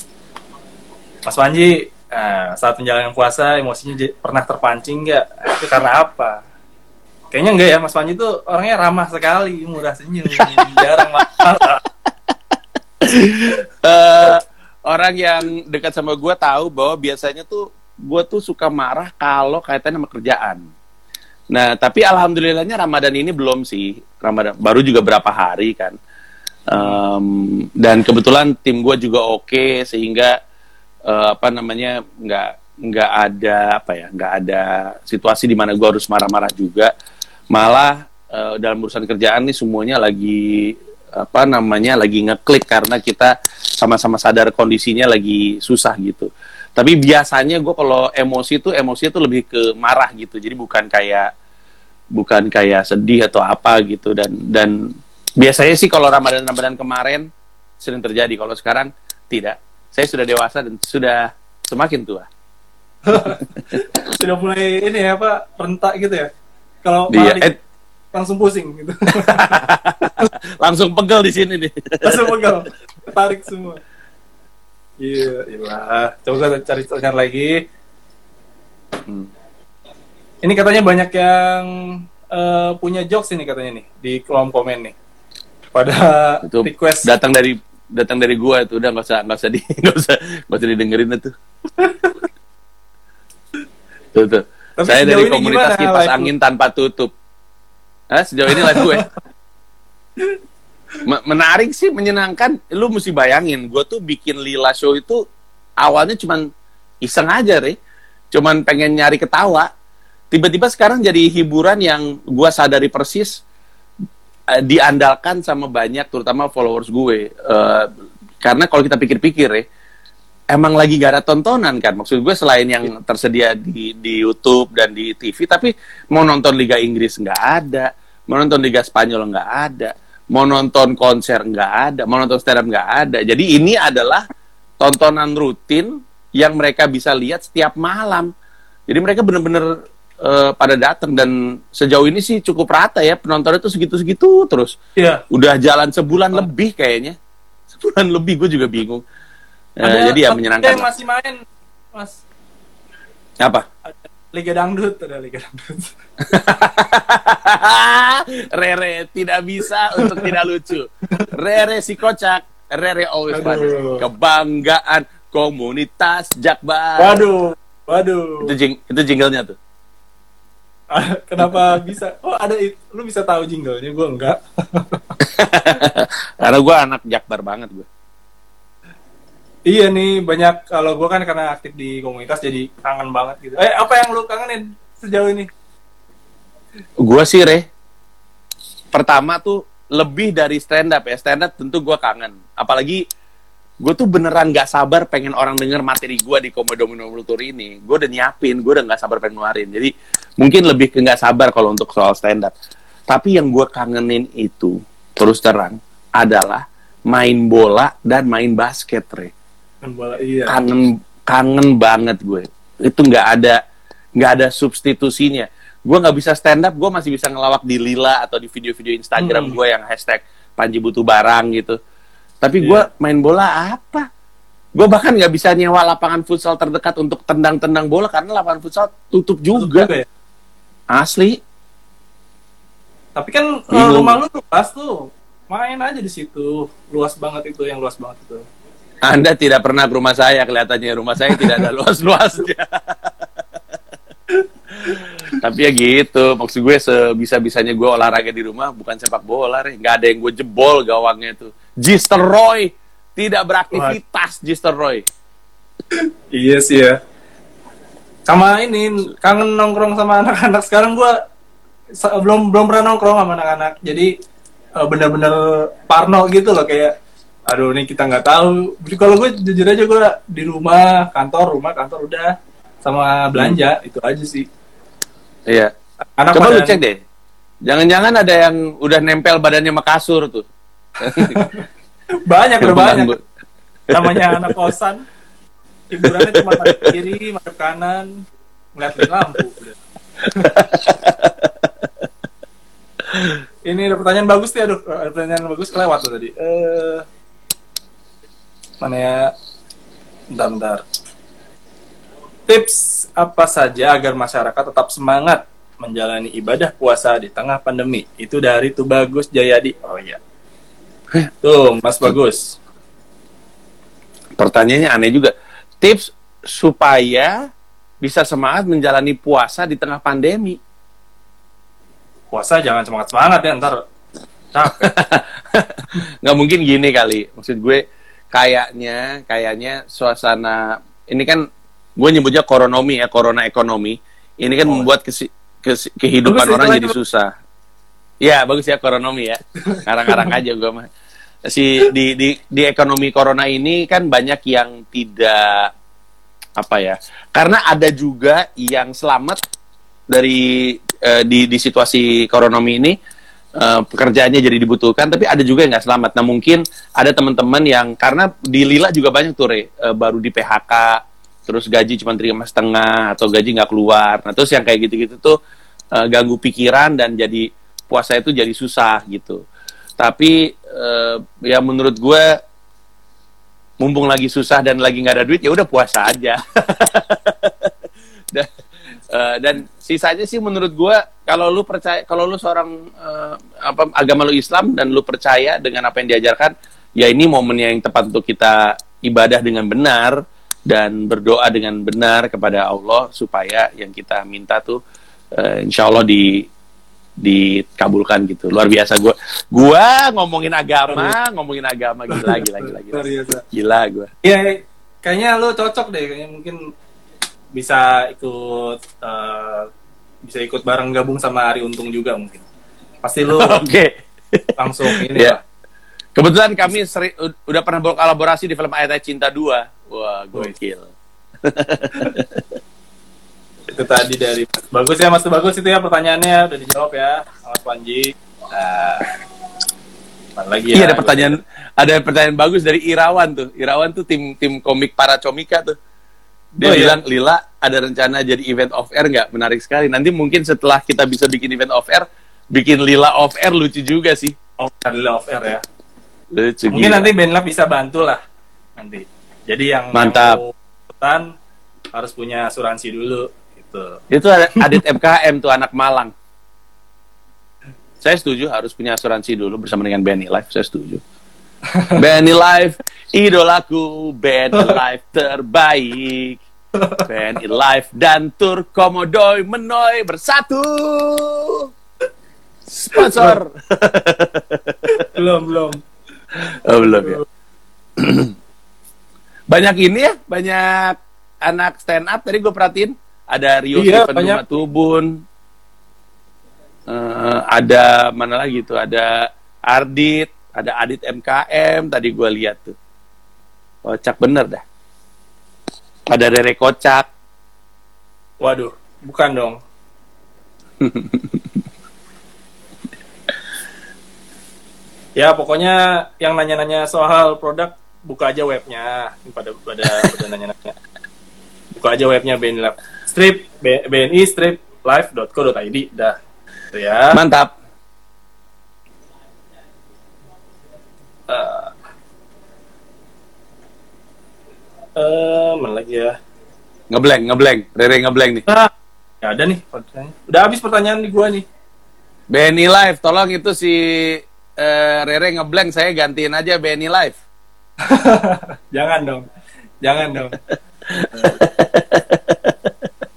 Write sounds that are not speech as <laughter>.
Mas Panji, nah, saat menjalankan puasa emosinya pernah terpancing nggak? Itu karena apa? Kayaknya enggak ya, Mas Panji tuh orangnya ramah sekali, murah senyum, <laughs> jarang marah. <laughs> eh orang yang dekat sama gue tahu bahwa biasanya tuh gue tuh suka marah kalau kaitannya sama kerjaan. Nah, tapi alhamdulillahnya Ramadan ini belum sih. Ramadan baru juga berapa hari kan. Em, dan kebetulan tim gue juga oke sehingga eh, apa namanya nggak nggak ada apa ya nggak ada situasi di mana gue harus marah-marah juga. Malah eh, dalam urusan kerjaan nih semuanya lagi apa namanya lagi ngeklik karena kita sama-sama sadar kondisinya lagi susah gitu. Tapi biasanya gue kalau emosi tuh emosi tuh lebih ke marah gitu. Jadi bukan kayak bukan kayak sedih atau apa gitu dan dan biasanya sih kalau Ramadan Ramadan kemarin sering terjadi. Kalau sekarang tidak. Saya sudah dewasa dan sudah semakin tua. <laughs> Sudah mulai ini ya, Pak, rentak gitu ya. Kalau Dia marah eh, langsung pusing gitu. <laughs> langsung pegel di sini nih. <laughs> langsung pegal tarik semua iya iyalah coba cari cari lagi Hmm. ini katanya banyak yang eh, punya jokes ini katanya nih di kolom komen nih pada Itu request datang dari datang dari gua itu udah nggak usah nggak usah di <laughs> nggak usah nggak usah didengerin itu. tuh, tuh. Tapi Saya dari komunitas gimana kipas angin tanpa tutup. Hah, sejauh ini live gue. Me- menarik sih, menyenangkan. Lu mesti bayangin, gue tuh bikin Lila Show itu awalnya cuman iseng aja, Re. Cuman pengen nyari ketawa. Tiba-tiba sekarang jadi hiburan yang gue sadari persis diandalkan sama banyak, terutama followers gue. Eh, karena kalau kita pikir-pikir, ya, emang lagi gak ada tontonan kan maksud gue selain yang tersedia di di YouTube dan di TV tapi mau nonton Liga Inggris nggak ada mau nonton Liga Spanyol nggak ada mau nonton konser nggak ada, mau nonton stand up nggak ada. Jadi ini adalah tontonan rutin yang mereka bisa lihat setiap malam. Jadi mereka benar-benar eh, pada datang dan sejauh ini sih cukup rata ya penontonnya tuh segitu-segitu terus. Iya. Udah jalan sebulan lebih kayaknya. <laughs> Sebulan lebih gue juga bingung. Eh, Ada jadi ya menyenangkan. Yang masih main, Mas. Apa? Ada Liga Dangdut, ada Liga Dangdut. <laughs> Rere tidak bisa untuk tidak lucu. Rere si kocak. Rere always. Aduh. Kebanggaan komunitas Jakbar. Waduh, waduh. Itu, jing, itu jinglenya tuh. <laughs> Kenapa bisa? Oh, ada it- lu bisa tahu jinglenya, gua enggak. <laughs> Karena gue anak Jakbar banget gue. Iya nih, banyak kalau gua kan karena aktif di komunitas jadi kangen banget gitu. Eh, apa yang lu kangenin sejauh ini? Gue sih Re. Pertama tuh lebih dari stand up ya. Stand up tentu gue kangen. Apalagi gue tuh beneran gak sabar pengen orang denger materi gue di Komodo Kultur ini. Gue udah nyiapin, gue udah gak sabar pengen ngeluarin. Jadi mungkin lebih ke gak sabar kalau untuk soal stand up. Tapi yang gue kangenin itu, terus terang, adalah main bola dan main basket, Re Kan bola iya. kangen kangen banget gue itu nggak ada nggak ada substitusinya gue nggak bisa stand up gue masih bisa ngelawak di lila atau di video-video Instagram Hmm. gue yang hashtag Panji butuh barang gitu tapi gue Iya. main bola apa gue bahkan nggak bisa nyewa lapangan futsal terdekat untuk tendang-tendang bola karena lapangan futsal tutup juga Juga ya. asli Tapi kan eh, Bingung. rumah lu luas tuh. Main aja di situ. Luas banget itu, yang luas banget itu. anda tidak pernah ke rumah saya kelihatannya rumah saya tidak ada <laughs> luas-luasnya <laughs> tapi ya gitu maksud gue sebisa-bisanya gue olahraga di rumah bukan sepak bola Re. nggak ada yang gue jebol gawangnya tuh Gister Roy. Tidak beraktivitas Gister Roy. Iya sih ya. Sama ini kangen nongkrong sama anak-anak. Sekarang gua belum belum pernah nongkrong sama anak-anak. Jadi eh, bener-bener parno gitu loh kayak aduh ini kita nggak tahu. Jadi kalau gue jujur aja gue di rumah, kantor, rumah, kantor udah. Sama belanja itu aja sih. iya. Anak coba lu cek deh. Jangan-jangan ada yang udah nempel badannya sama kasur tuh <laughs> banyak udah banyak. Namanya anak <laughs> kosan. Hiburannya cuma madep kiri, madep kanan, ngeliatin lampu. Ini ada pertanyaan bagus nih, aduh, ada pertanyaan bagus kelewat tuh tadi. Eh, mana ya? Bentar, bentar. Tips apa saja agar masyarakat tetap semangat menjalani ibadah puasa di tengah pandemi? Itu dari tuh Bagus Jayadi. Oh iya. Tuh, Mas Bagus. pertanyaannya aneh juga. Tips supaya bisa semangat menjalani puasa di tengah pandemi. Puasa jangan semangat semangat ya ntar capek. <laughs> Nggak mungkin gini kali. Maksud gue kayaknya kayaknya suasana ini kan gue nyebutnya koronomi ya corona ekonomi. Ini kan Oh. membuat kesi- kesi- kehidupan Bagus orang jadi susah. Ya bagus ya koronomi ya. <laughs> Ngarang-ngarang aja gue mah si di di di ekonomi corona ini kan banyak yang tidak apa ya karena ada juga yang selamat dari eh, di di situasi koronomi ini eh, pekerjaannya jadi dibutuhkan tapi ada juga yang nggak selamat. Nah mungkin ada teman-teman yang karena di Lila juga banyak tuh Re, eh, baru di PHK terus gaji cuma terima setengah atau gaji nggak keluar. Nah terus yang kayak gitu-gitu tuh eh, ganggu pikiran dan jadi puasa itu jadi susah gitu. Tapi eh, ya menurut gue mumpung lagi susah dan lagi nggak ada duit ya udah puasa aja. <laughs> Dan, eh, dan sisanya sih menurut gue kalau lu percaya kalau lu seorang eh, apa agama lu Islam dan lu percaya dengan apa yang diajarkan ya ini momen yang tepat untuk kita ibadah dengan benar dan berdoa dengan benar kepada Allah supaya yang kita minta tuh eh, insya Allah di dikabulkan gitu. Luar biasa gue gua ngomongin agama ngomongin agama. Gila gila gila gila. Luar biasa gila gue Iya, kayaknya lu cocok deh, kayaknya mungkin bisa ikut eh, bisa ikut bareng gabung sama Ari Untung juga mungkin. Pasti lu <laughs> oke. langsung ini lah. kebetulan kami seri- udah pernah berkolaborasi di film Ayat Ayat Cinta 2 wah gokil <laughs> Itu tadi dari bagus ya Mas bagus itu ya pertanyaannya udah dijawab ya, Mas Panji. Nah, lagi Iya ya? ada pertanyaan ada pertanyaan bagus dari Irawan tuh. Irawan tuh tim tim komik para comika tuh. Dia Oh, iya? bilang Lila ada rencana jadi event off air nggak? Menarik sekali. Nanti mungkin setelah kita bisa bikin event off air, bikin Lila off air lucu juga sih. Oh, adalah off air ya. Lucu. Mungkin gila. nanti Benlab bisa bantu lah nanti. Jadi yang Mantap. yang mau harus punya asuransi dulu gitu. itu ada Adit MKM tuh anak Malang. Saya setuju harus punya asuransi dulu bersama dengan BNI Life. Saya setuju. <laughs> BNI Life, idolaku, BNI Life terbaik. BNI Life dan Tur Komodoy Menoy bersatu. Sponsor. <laughs> Belum, belum. Oh, belum ya. <clears throat> banyak ini ya, banyak anak stand up tadi gue perhatiin. Ada Rio Iya, Stephen banyak. Tubun. Eh, ada mana lagi tuh? Ada Ardit, ada Adit MKM tadi gue lihat tuh. Kocak bener dah. Ada Rere Kocak. Waduh, bukan dong. <laughs> ya pokoknya yang nanya-nanya soal produk buka aja webnya pada pada pada nanya-nanya. Buka aja webnya Live. Strip BNI strip live.co.id dah. Itu ya. Mantap. Eh, eh, mana lagi ya? Ngeblank, ngeblank. Rere ngeblank nih. Ah, ya ada nih pertanyaan. Udah habis pertanyaan di gua nih. BNI Live, tolong itu si eh, Rere ngeblank, saya gantiin aja BNI Live. <laughs> Jangan dong. Jangan dong. <laughs>